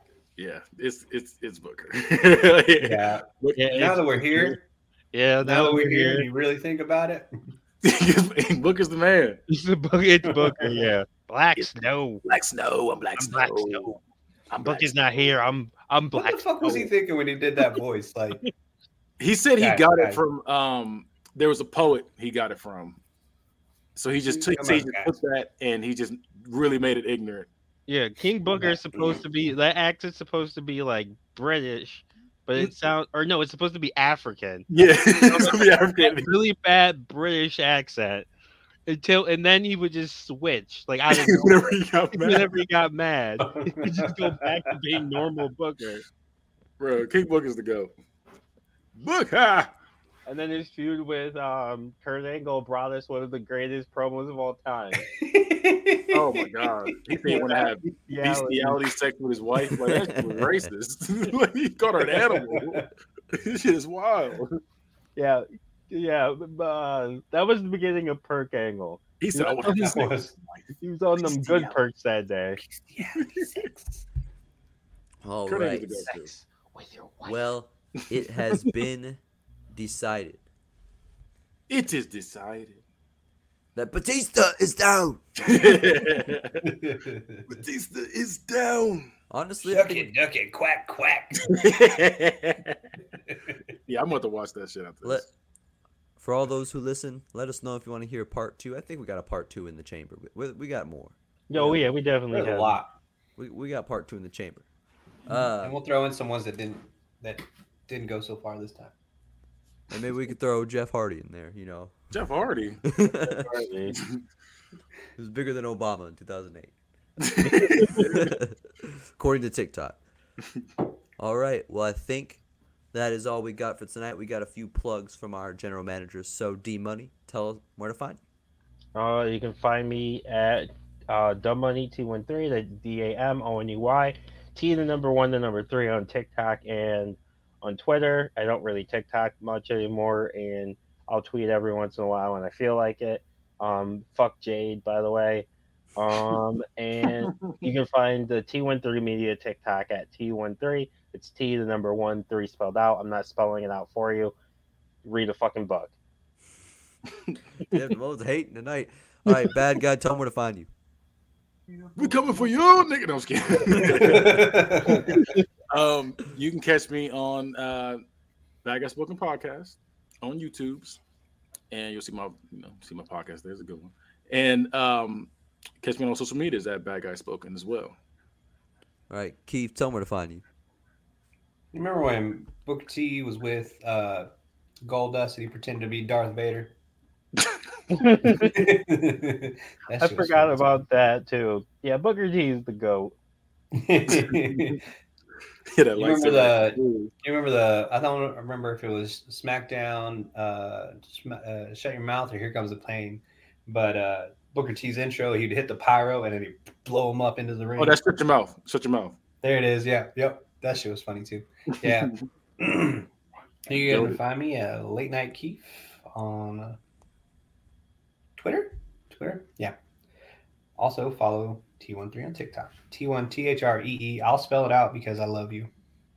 Yeah, it's it's it's Booker. Yeah, Yeah. Now it's- that we're here, yeah. Now, now that we're here, and you really think about it, Booker's the man. it's the book. It's Booker. Yeah, Black Snow. Black Snow. I'm Black I'm Black Snow. I'm Book is not here. I'm I'm what Black. the fuck was he thinking when he did that voice? Like, He said he Guys, got it guys. from um there was a poet he got it from. So he just took, Come so he on, just guys. took that and he just really made it ignorant. Yeah, King Booker is supposed to be that accent's supposed to be like British, but it sounds or no, it's supposed to be African. Yeah. It's gonna be That African. really bad British accent until and then he would just switch like I don't know. Whenever he got mad. Whenever he got mad, he just go back to being normal Booker. Bro, King Booker's the go. Booker. And then his feud with um, Kurt Angle brought us one of the greatest promos of all time. Oh my god. He didn't want to have Yeah, like- bestiality sex with his wife. Like that shit was racist. like he called her an animal. this shit is wild. yeah, yeah. but, Uh, that was the beginning of Perk Angle. He said, I want to That was- He was on them good perks that day. All Kurt Angle's right. the go-to. With your Well, it has been decided It is decided. that Batista is down. Batista is down. Honestly, I Shuck think, it, duck it, quack, quack. yeah, I'm about to watch that shit after let, this. for all those who listen, let us know if you want to hear part two. I think we got a part two in the chamber. We- We, we got more. No, yeah, we definitely There's have. a lot, We, we got part two in the chamber. and Uh, we'll throw in some ones that didn't that didn't go so far this time. and maybe we could throw Jeff Hardy in there, you know. Jeff Hardy. it Alright, was bigger than Obama in 2008. That's According to TikTok. All right. Well, I think that is all we got for tonight. We got a few plugs from our general managers. So, D Money, tell us where to find Uh, you can find me at uh, dummoney213, the D A M O N E Y, T the number one, the number three on TikTok and on Twitter. I don't really TikTok much anymore, and I'll tweet every once in a while when I feel like it. Um, fuck Jade, by the way. Um, and you can find the T13 Media TikTok at T13. It's T the number one, three spelled out. I'm not spelling it out for you. Read a fucking book. you. Damn, Ramon's hating tonight. All right, bad guy, tell him where to find you. we coming for you, nigga. No, I'm just kidding. um, you can catch me on uh Bad Guy Spoken Podcast on YouTube's and you'll see my you know, see my podcast. There's a good one. And um catch me on social medias at Bad Guy Spoken as well. All right, Keith, tell him where to find you. Remember when Booker T was with uh, Goldust and he pretended to be Darth Vader? I forgot about that too. Yeah, Booker T is the goat. you Yeah, that You lightsaber. remember remember the? I don't remember if it was SmackDown, uh, Sm- uh, Shut Your Mouth, or Here Comes the Plane. But uh, Booker T's intro, he'd hit the pyro and then he'd blow him up into the ring. Oh, that's shut your mouth. Shut your mouth. there it is. Yeah, yep. That shit was funny too. Yeah. you can find me at Late Night Keef on Twitter. Twitter, yeah. Also follow T13 on TikTok. T1 T H R E E. I'll spell it out because I love you.